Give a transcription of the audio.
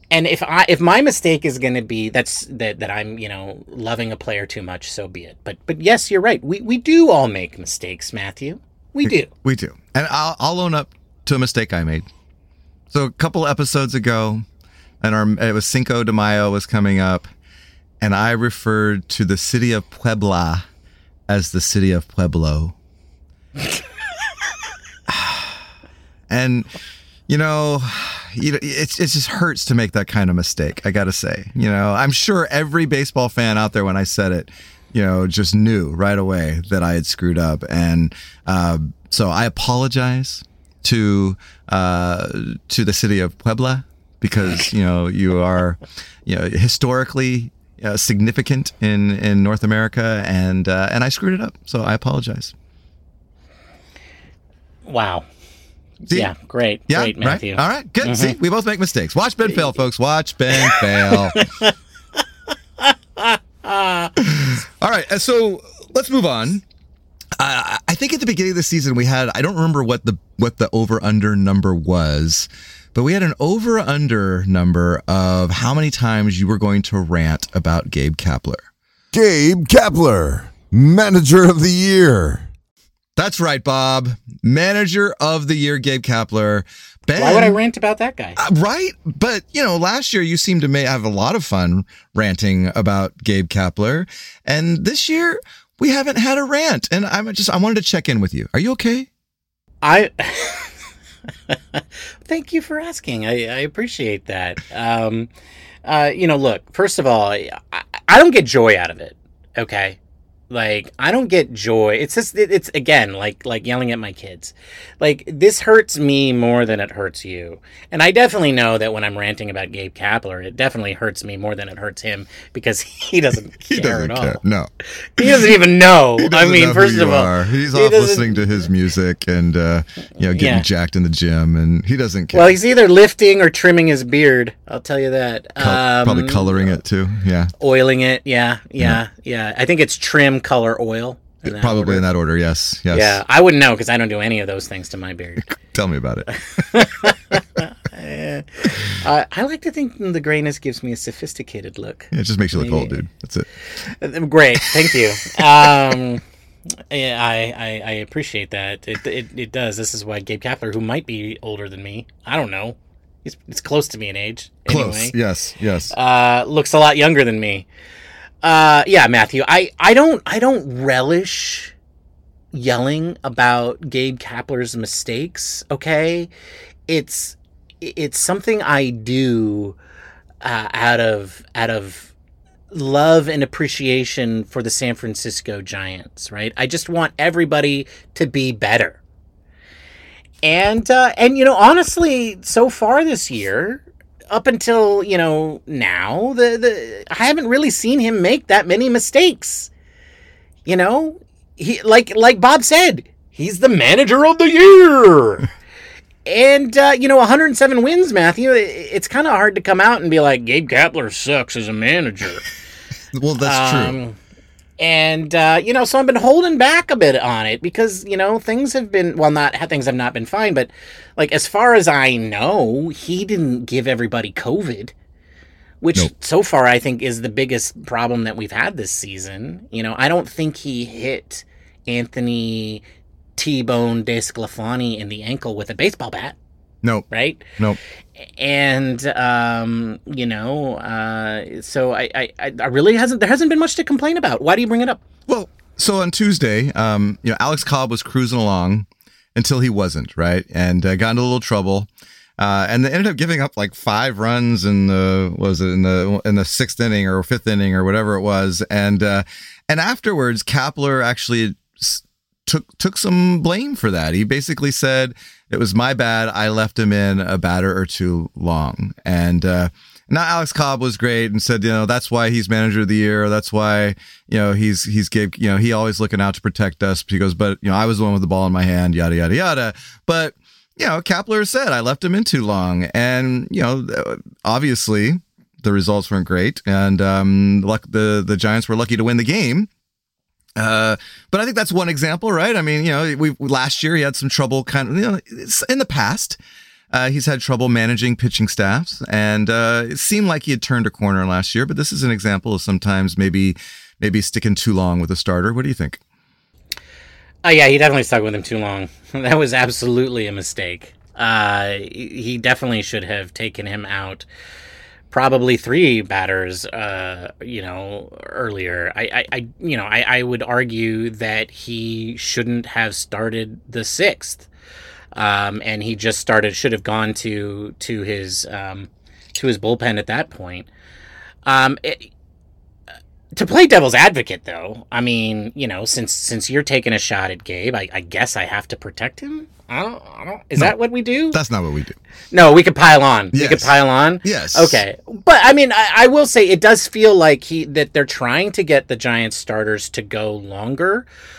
and if I if my mistake is going to be that's that that I'm you know loving a player too much, so be it. But but yes, you're right. We we do all make mistakes, Matthew. We do. We do. And I'll, I'll own up to a mistake I made. So a couple episodes ago, and our it was Cinco de Mayo was coming up, and I referred to the city of Puebla as the city of Pueblo. and you know, you know, it's it just hurts to make that kind of mistake. I gotta say, you know, I'm sure every baseball fan out there when I said it, you know, just knew right away that I had screwed up, and uh, so I apologize to uh, to the city of Puebla because you know you are you know historically uh, significant in in North America, and uh, and I screwed it up, so I apologize. Wow. See? Yeah, great, Yeah, great, Matthew. right. All right, good. See, we both make mistakes. Watch Ben fail, folks. Watch Ben fail. All right, uh, so let's move on. Uh, I think at the beginning of the season we had I don't remember what the what the over under number was, but we had an over under number of how many times you were going to rant about Gabe Kapler. Gabe Kapler, Manager of the Year. That's right, Bob. Manager of the year, Gabe Kapler. Ben, Why would I rant about that guy? Uh, right? But, you know, last year you seemed to may have a lot of fun ranting about Gabe Kapler. And this year we haven't had a rant. And I'm just, I wanted to check in with you. Are you okay? I thank you for asking. I, I appreciate that. Um, uh, you know, look. First of all, I, I don't get joy out of it. Okay, like I don't get joy. It's just it, it's again like like yelling at my kids. Like this hurts me more than it hurts you. And I definitely know that when I'm ranting about Gabe Kapler, it definitely hurts me more than it hurts him because he doesn't care He doesn't at all. care. No. He doesn't even know. He I doesn't mean, first of all, are. he's he off doesn't- listening to his music and, uh, you know, getting Yeah. jacked in the gym and he doesn't care. Well, he's either lifting or trimming his beard. I'll tell you that. Col- probably Um, coloring it too. Yeah. oiling it. Yeah, yeah, yeah. I think it's trim, color, oil. in that Probably order. in that order. Yes. Yes. Yeah, I wouldn't know because I don't do any of those things to my beard. Tell me about it. Uh, I like to think the grayness gives me a sophisticated look. It just makes you look old, dude. That's it. Uh, Great, thank you. Um, yeah, I, I I appreciate that. It, it it does. This is why Gabe Kapler, who might be older than me, I don't know. He's it's close to me in age. Close. Anyway. Yes. Yes. uh, looks a lot younger than me. Uh, yeah, Matthew, I, I don't I don't relish yelling about Gabe Kapler's mistakes. Okay, it's it's something I do uh, out of out of love and appreciation for the San Francisco Giants. Right, I just want everybody to be better. And uh, and you know honestly, so far this year, up until you know now the the I haven't really seen him make that many mistakes. You know, he like like Bob said, he's the manager of the year. and uh, you know, 107 wins, Matthew. It's kind of hard to come out and be like Gabe Kapler sucks as a manager. well, that's true. And uh, you know, so I've been holding back a bit on it because you know things have been well, not things have not been fine, but like as far as I know, he didn't give everybody COVID, which Nope. so far I think is the biggest problem that we've had this season. You know, I don't think he hit Anthony T Bone Desclafani in the ankle with a baseball bat, Nope. right? Nope. and um, you know, uh, so I, I, I really hasn't there hasn't been much to complain about. Why do you bring it up? Well, so on Tuesday, um, you know, Alex Cobb was cruising along until he wasn't, right? And uh, got into a little trouble. Uh, and they ended up giving up like five runs in the what was it in the in the sixth inning or fifth inning or whatever it was, and uh, and afterwards, Kapler actually took took some blame for that. He basically said it was my bad. I left him in a batter or two long, and uh, now Alex Cobb was great and said, you know, that's why he's manager of the year. That's why you know he's he's gave you know he always looking out to protect us. He goes, but you know I was the one with the ball in my hand, yada yada yada. But you know Kapler said I left him in too long, and you know obviously the results weren't great, and um, luck the the Giants were lucky to win the game. Uh, but I think that's one example, right? I mean, you know, we last year he had some trouble, kind of, you know, in the past. Uh, he's had trouble managing pitching staffs, and uh, it seemed like he had turned a corner last year. But this is an example of sometimes maybe maybe sticking too long with a starter. What do you think? Oh yeah, he definitely stuck with him too long. that was absolutely a mistake. Uh, he definitely should have taken him out. Probably three batters, uh, you know, earlier. I, I, I you know, I, I would argue that he shouldn't have started the sixth, um, and he just started. Should have gone to to his um, to his bullpen at that point. Um, it, to play devil's advocate though i mean you know since since you're taking a shot at gabe i, I guess i have to protect him I don't. I don't. Is that what we do? That's not what we do. No, we could pile on. We could pile on. Yes. Okay, but I mean, I, I will say it does feel like he that they're trying to get the Giants starters to go longer.